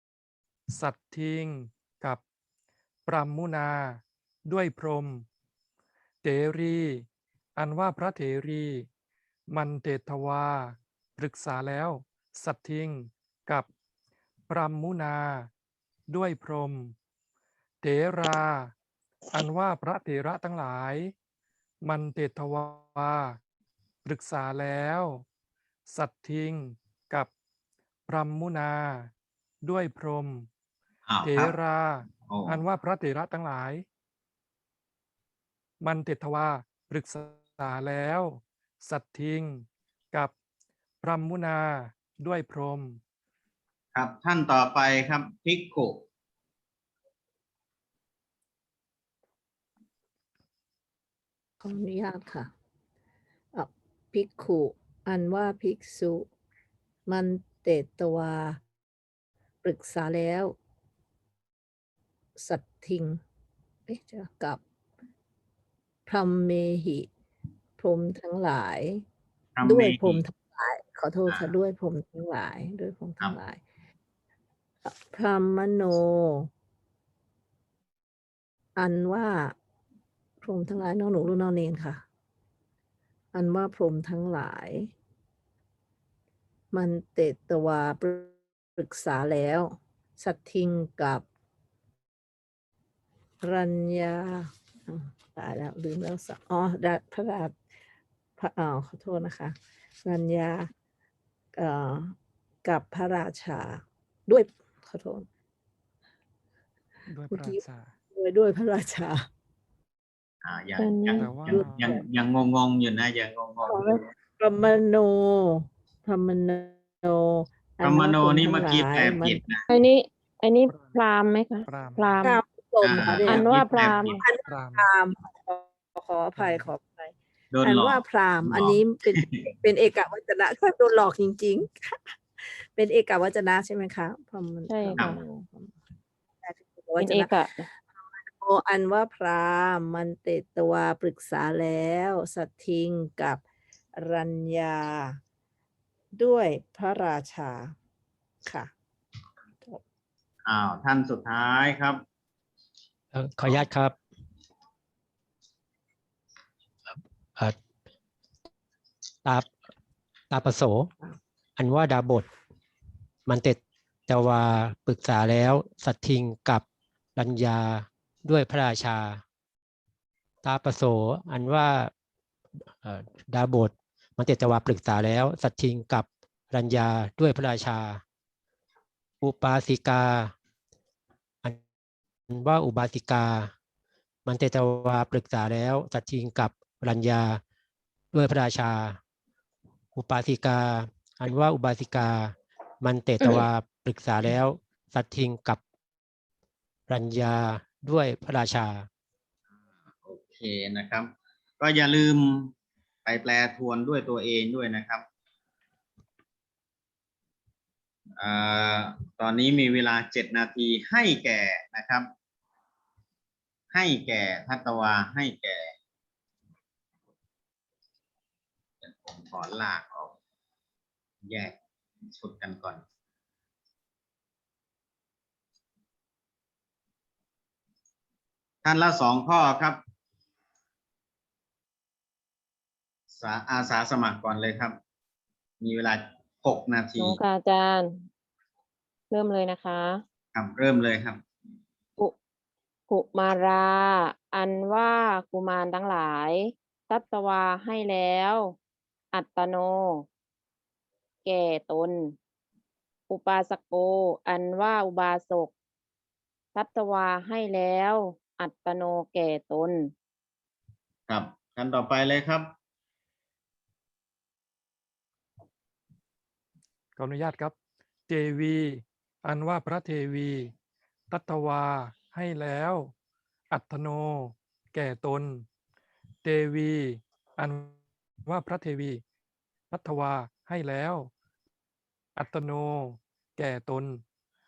สัตทิงกับปรัมมุนาด้วยพรหม เตรี อันว่าพระเทรี มันเตตวา ปรึกษาแล้ว สัตทิง กับ ปรัมมุนา ด้วยพรหมเถรา อันว่าพระเถระทั้งหลาย มันเตตวา ปรึกษาแล้ว สัตทิง กับพรหมมุนา ด้วยพรหมอ้าวเถครับราโอ้อันว่าพระเถระทั้งหลาย มันเตตวาปรึกษาแล้ว สัตทิง กับพรหมมุนาด้วยพรหมครับท่านต่อไปครับภิกขุขออนุญาตค่ะอะภิกขุ อันว่าภิกษุ มันเตตวา ปรึกษาแล้ว สัตทิงเอ๊ะจะกับพ รหมเมหิ พรหมทั้งหลายพรหมด้วยเมพรหมหิ ทั้งหลาย ขอโทษค่ะอ่า ด้วยพรหมทั้งหลาย ด้วยพรหมครัทั้บงหลาย พรหมโน อันว่าพรหมทั้งหลายนอหนูหรือนอเนนค่ะ อันว่าพรหมทั้งหลาย มันเตตวาปรึกษาแล้ว สัตทิงกับรัญญาอ้าว ตายแล้วลืมแล้วสักอ๋อดาพระราชพระอ๋อขอโทษนะคะรัญญาเอ่อกับพระราชาด้วยขอโทษด้วยพเมื่อระกี้ราชาด้วยด้วยพระราชาอ่ายังตอนนี้ยังแต่ว่ายังยังยังงงงๆอยู่นะยังงงงๆอยู่พรหมโนพรหมโนพรหมโนอัว่านี่พรเมื่อทั้งกี้หลาแปลยผิดนะอันนี้อันนี้พราหมณ์ไหมคะพราหม ณ์พราหมณ์กรามพรหมค่ะอ่าเนี่ยอันว่าเมื่อกี้พราหมณ์แปลผิดพราหมณ์ พราหมณ์ขอขออภัยขออภัยโดนอันหลอกว่าพราหมณ์หลอกอันนี้เป็นเป็นเอกวจนะก็โดนหลอกจริง ๆ เป็นเอกวจนะใช่ไหมคะพรหมใช่พรค่ะหมโนพรหมเอกวเป็นจเอนะ กะ โออันว่าพราหมณ์มันเตตวาปรึกษาแล้วสัตทิงกับรัญญา ด้วยพระราชาค่ะ อ้าวท่านสุดท้ายครับเอ่อ ขออนุญาตครับเอ่อตาตาประโส อันว่าดาบท มันเต็ดจาวาปรึกษาแล้ว สัตทิงกับรัญญาด้วยพระราชา ตาประโส อันว่าเอ่อดาบท มันเต็ดจาวาปรึกษาแล้ว สัตทิงกับรัญญาด้วยพระราชา อุปาสิกาอัน ว่าอุบาสิกา มันเตตวาปรึกษาแล้วสัตทิงกับรัญญาด้วยพระราชา อุปาสิกา อันว่าอุบาสิกา มันเตตวาปรึกษาแล้ว สัตทิงกับรัญญาด้วยพระราชา โอเคนะครับ ก็อย่าลืมไปแปลทวนด้วยตัวเองด้วยนะครับอา ตอนนี้มีเวลาเจ็ดนาทีให้แก่นะครับ ให้แก่ทัตวาให้แก่ผมขอลากออก แยกชุดกันก่อนท่านละสองข้อครับ อาสาสมัครก่อนเลยครับ มีเวลา หกนาหทีนูค่ะอาจารย์ เริ่มเลยนะคะครับเริ่มเลยครับกุกุมารา อันว่ากุมารทั้งหลาย ตัตวาให้แล้ว อัตโน แก่ตน อุปาสโก อันว่าอุบาสกตัตวาให้แล้ว อัตโนแก่ตน ครับท่านต่อไปเลยครับ ขออนุญาตครับ เทวี อันว่าพระเทวี ตัตวาให้แล้ว อัตโน แก่ตน เทวี อันว่าพระเทวีตัตวาให้แล้ว อัตโน แก่ตน